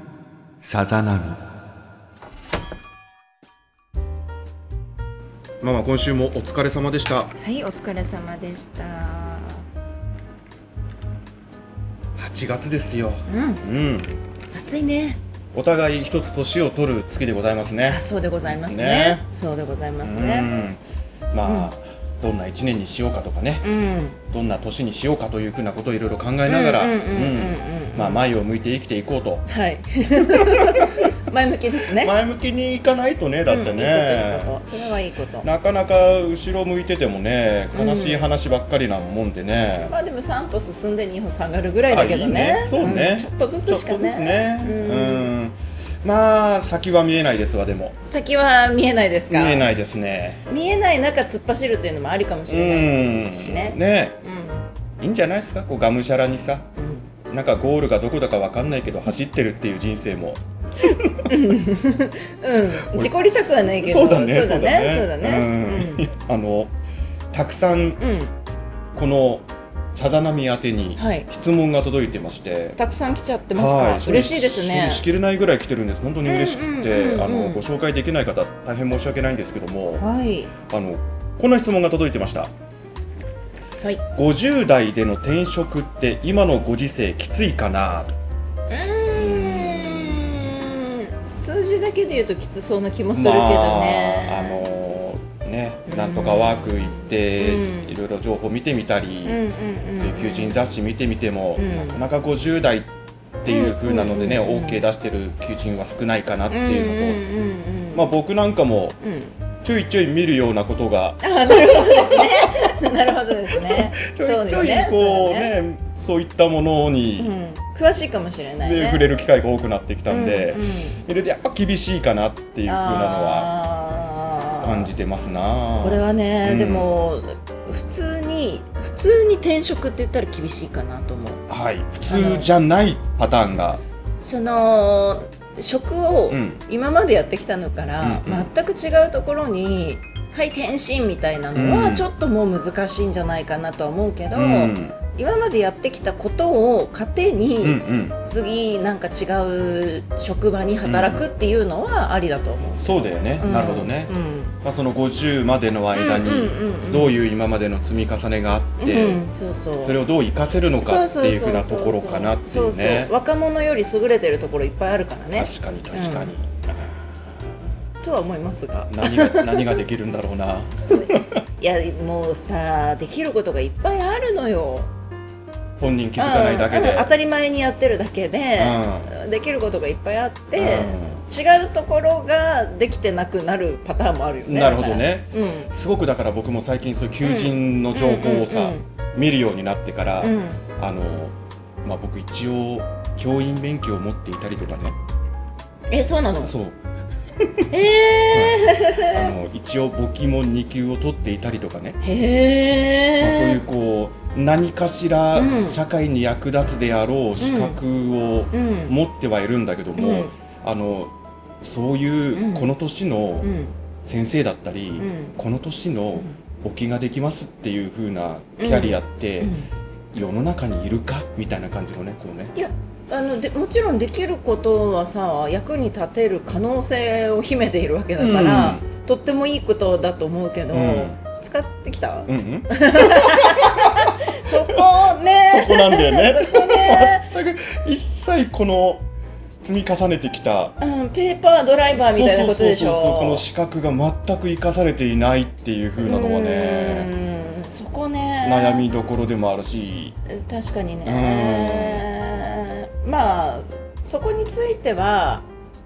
さざ波ママ今週もお疲れ様でしたはい、お疲れ様でした。 8月ですようん、うん暑いね。お互い一つ年を取る月でございますねあ、そうでございますね。ねそうでございますうんね。まあ、どんな一年にしようかとかねうん、どんな年にしようかというふうなことをいろいろ考えながらううんうんうんんうんうんまあ前を向いて生きていこうと はい。前向きですね。前向きにいかないとねだってうんいいねこといいこと。それはいいこと。なかなか後ろ向いててもね悲しい話ばっかりなもんでね、まあでも三歩進んで二歩下がるぐらいだけどね。あいいそうね、んちょっとずつしかちょっとずつね。ねうん、まあ先は見えないですわでも先は見えないです見か。えないですね見えない中突っ走るっていうのもありかもしうれんしねいいんじゃないですかこうがむしゃらにさない。うん。なんかゴールがどこだかわかんないけど走ってるっていう人生もうん。事故りたくはないけど。そうだねそうだね。そうだね。うんあのたくさんうん。うん。このさざ波宛てにはい質問が届いてまして、たくさん来ちゃってますか。嬉しいです処ね理。しきれないぐらい来てるんです本当に嬉しくうんうんうてんうんあのご紹介できない方大変申し訳ないんですけどもはい。あのこんな質問が届いてましたはい。 50代での転職って今のご時世きついかなうーん数字だけで言うときつそうな気もするけどまあ、あね。のねうんなんとかワーク行って、うんいろいろ情報見てみたり、うんうんうん水球人雑誌見てみても、うんなかなか50代っていう風なのでね、うんうんうんうん OK 出してる求人は少ないかなってうんいうのと、うんうんうんまあ、僕なんかもうんちょいちょい見るようなことがあなるほどですね。 なるほどですね。ちそょういだちょよいね。こうそうだね。ねそういったものうに、ん詳しいかもしれないねね。触れる機会が多くなってきたんで。うんうん入れてやっぱ厳しいかなっていう風なのはあー感じてますなこれはね、うんでも普通に普通に転職って言ったら厳しいかなと思う。はい普通じゃないパターンがその職をうん今までやってきたのから、うんうん全く違うところに「はい転身」みたいなのうはんちょっともう難しいんじゃないかなとは思うけど、うん今までやってきたことを糧うんうにん次なんか違う職場に働くっていうのはありだと思う。そうだよね、うんなるほどねう、んまあ、その50までの間うんにうんうんうんどういう今までの積み重ねがあって、うんそうそうそれをどう活かせるのかっていうふうなところかなっていそううそうね若者より優れてるところいっぱいあるからね確かに確かに、とは思いますが何 が何ができるんだろうないやもうさできることがいっぱいあるのよ本人気づかないだけうんでうん当たり前にやってるだけで、できることがいっぱいあって、違うところができてなくなるパターンもあるようんねなるほどねだからすごくだから僕も最近そういう求人の情報をさ、うんうん見るようになってから、うん、うん、あのまあ僕一応教員免許を持っていたりとかねえそうなのそうええあの一応簿記も2級を取っていたりとかね、ー、へまあ、そういえうこう何かしらうん社会に役立つであろう資格をうん持ってはいるんだけども、うんあのそういううんこの年のうん先生だったり、んこの年うのん簿記ができますっていう風なキャリアって、うん世の中にいるかみたいな感じのねこうねいやあのでもちろんできることはさ役に立てる可能性を秘めているわけだから、とってもいいことだと思うけど、うん使ってきた、うんうんそこねそこなんだよね そこね、全く一切この積み重ねてきたうん、ペーパードライバーみたいなことでしょそうそうそうそうこの資格が全く生かされていないっていう風なのはねうんそこね悩みどころでもあるし確かにねまあそこについては